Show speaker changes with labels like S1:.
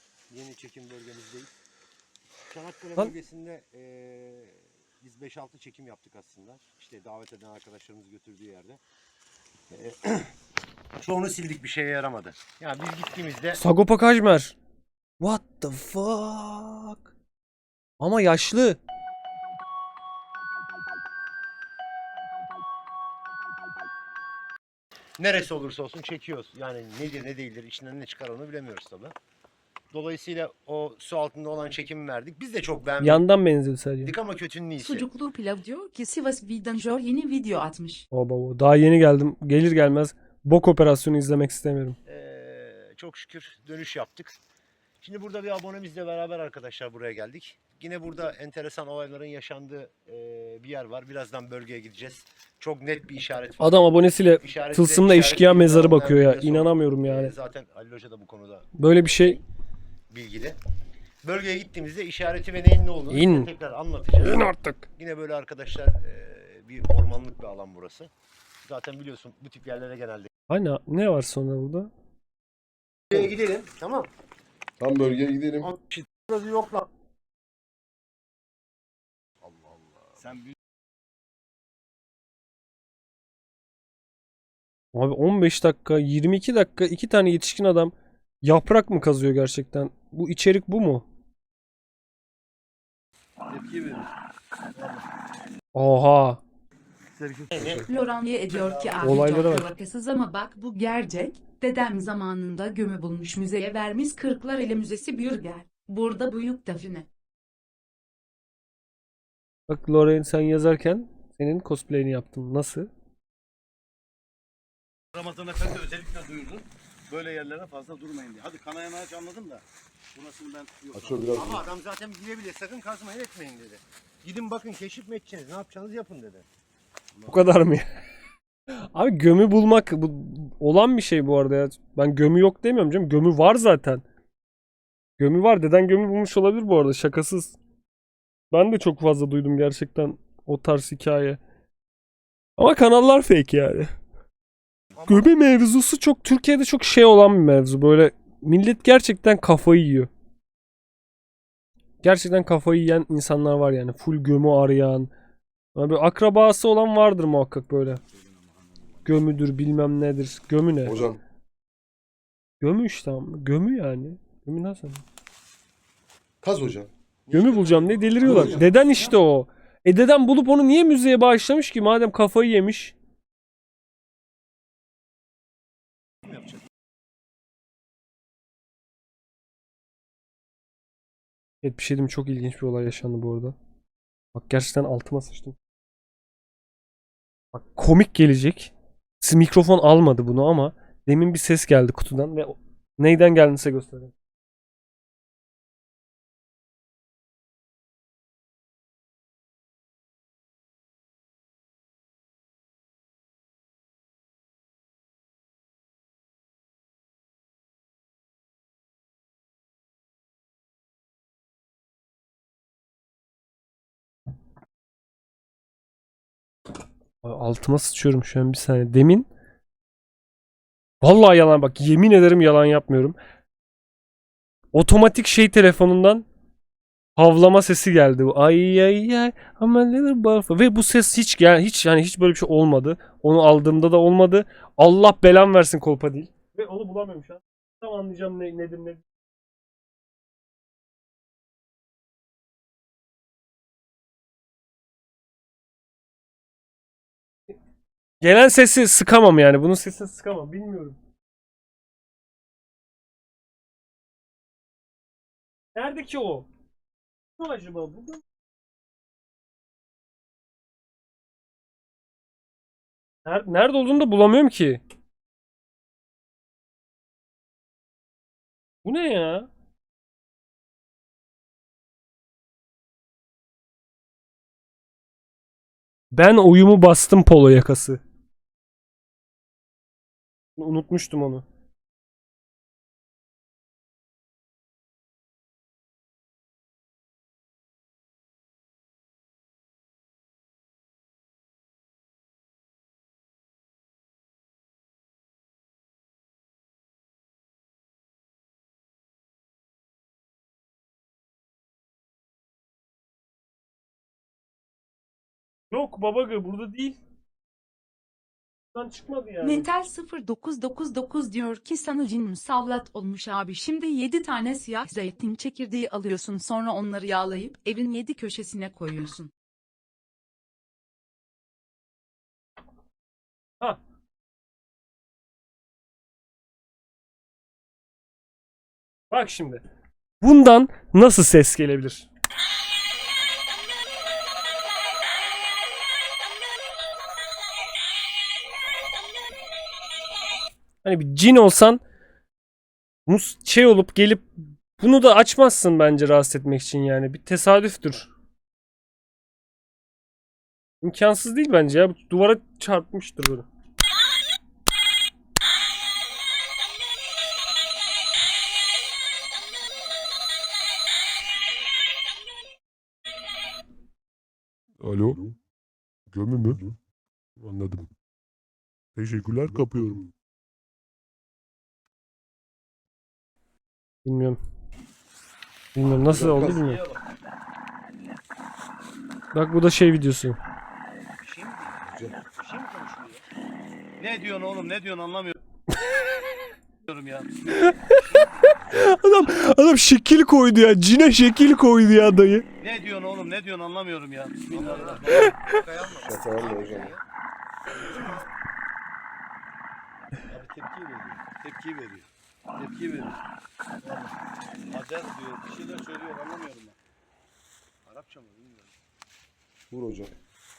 S1: Yeni çekim bölgemizdeyiz. Çanakkale
S2: Lan-
S1: bölgesinde eee, biz 5-6 çekim yaptık aslında. İşte davet eden arkadaşlarımız götürdüğü yerde. Eee, Çoğunu sildik bir şeye yaramadı. Yani biz gittiğimizde
S2: Sagopa Kajmer. What the fuck? Ama yaşlı.
S1: Neresi olursa olsun çekiyoruz. Yani nedir ne değildir içinden ne çıkar onu bilemiyoruz tabi. Dolayısıyla o su altında olan çekimi verdik. Biz de çok beğenmedik
S2: Yandan benziyor sadece.
S1: ama kötünün iyisi.
S3: Sucuklu pilav diyor ki Sivas Vidancor yeni video atmış.
S2: Baba baba. Daha yeni geldim. Gelir gelmez bok operasyonu izlemek istemiyorum.
S1: Ee, çok şükür dönüş yaptık. Şimdi burada bir abonemizle beraber arkadaşlar buraya geldik. Yine burada enteresan olayların yaşandığı e, bir yer var. Birazdan bölgeye gideceğiz. Çok net bir işaret var.
S2: Adam abonesiyle tılsımla
S1: işaret
S2: eşkıya mezarı bakıyor ya.
S1: sonra,
S2: İnanamıyorum
S1: e,
S2: yani.
S1: zaten Ali Hoca da bu konuda
S2: Böyle bir şey.
S1: bilgili. Bölgeye gittiğimizde işareti ve neyin ne olduğunu
S2: İn.
S1: size tekrar anlatacağız.
S2: İn artık.
S1: Yine böyle arkadaşlar e, bir ormanlık bir alan burası. Zaten biliyorsun bu tip yerlere genelde.
S2: Hani ne var sonra burada?
S1: Buraya gidelim tamam.
S4: Tam bölgeye gidelim.
S1: Burası yok lan.
S2: Abi 15 dakika, 22 dakika iki tane yetişkin adam yaprak mı kazıyor gerçekten? Bu içerik bu mu? Oha.
S3: Floranye ediyor ki abi
S2: Olaylara
S3: çok
S2: bak.
S3: alakasız ama bak bu gerçek. Dedem zamanında gömü bulmuş müzeye vermiş Kırklareli Müzesi Bürger. Burada büyük define.
S2: Bak Lorraine sen yazarken senin cosplay'ini yaptım. Nasıl?
S5: Ramazan Efendi özellikle duyurdu. Böyle yerlere fazla durmayın diye. Hadi kanayan ağaç anladım da. Burasını ben yok.
S4: Açıyor biraz.
S1: Ama adam zaten bile bile sakın kazmayın etmeyin dedi. Gidin bakın keşif mi edeceksiniz ne yapacağınız yapın dedi.
S2: Bu kadar mı ya? Abi gömü bulmak bu olan bir şey bu arada ya. Ben gömü yok demiyorum canım. Gömü var zaten. Gömü var. Deden gömü bulmuş olabilir bu arada. Şakasız. Ben de çok fazla duydum gerçekten o tarz hikaye. Ama kanallar fake yani.
S1: Ama
S2: Gömü mevzusu çok Türkiye'de çok şey olan bir mevzu. Böyle millet gerçekten kafayı yiyor. Gerçekten kafayı yiyen insanlar var yani. Full gömü arayan. Abi akrabası olan vardır muhakkak böyle. Gömüdür bilmem nedir. Gömü ne?
S4: Hocam
S2: Gömü işte ama. Gömü yani. Gömü nasıl?
S4: kaz hocam.
S2: Gömü bulacağım diye deliriyorlar. Deden işte o. E deden bulup onu niye müzeye bağışlamış ki madem kafayı yemiş? Evet bir şey diyeyim çok ilginç bir olay yaşandı bu arada. Bak gerçekten altıma sıçtım. Bak komik gelecek. Siz mikrofon almadı bunu ama demin bir ses geldi kutudan ve neyden geldiğini size göstereyim. Altıma sıçıyorum şu an bir saniye. Demin Vallahi yalan bak yemin ederim yalan yapmıyorum. Otomatik şey telefonundan havlama sesi geldi. Bu Ay ay ay I'm a little butterfly. ve bu ses hiç gel hiç yani hiç böyle bir şey olmadı. Onu aldığımda da olmadı. Allah belam versin kolpa değil. Ve onu bulamıyorum şu an. Tam anlayacağım ne, nedir ne. Gelen sesi sıkamam yani. Bunun sesini sıkamam. Bilmiyorum. Nerede ki o? Ne acaba? Burada Nerede, nerede olduğunu da bulamıyorum ki. Bu ne ya? Ben oyumu bastım polo yakası. Unutmuştum onu. Yok babagı burada değil. Buradan çıkmadı yani.
S3: Metal 0999 diyor ki sana cin musallat olmuş abi. Şimdi 7 tane siyah zeytin çekirdeği alıyorsun sonra onları yağlayıp evin 7 köşesine koyuyorsun.
S2: Ha. Bak şimdi. Bundan nasıl ses gelebilir? Hani bir cin olsan mus şey olup gelip bunu da açmazsın bence rahatsız etmek için yani. Bir tesadüftür. İmkansız değil bence ya. Duvara çarpmıştır böyle.
S6: Alo. Gömü mü? Anladım. Teşekkürler kapıyorum.
S2: Bilmiyorum. Bilmiyorum nasıl oldu bilmiyorum. Bak bu da şey videosu.
S5: Bir şey mi diyor? Bir şey mi konuşuyor? Ne diyorsun oğlum ne diyorsun anlamıyorum. Diyorum ya.
S2: Adam adam şekil koydu ya. Cine şekil koydu ya dayı.
S5: Ne diyorsun oğlum ne diyorsun anlamıyorum ya.
S4: Hocam.
S5: Abi tepki veriyor. Tepki veriyor. Tepki. Vallahi. Azer diyor. Bir şeyler söylüyor anlamıyorum ben. Arapça mı bilmiyorum.
S4: Vur hocam.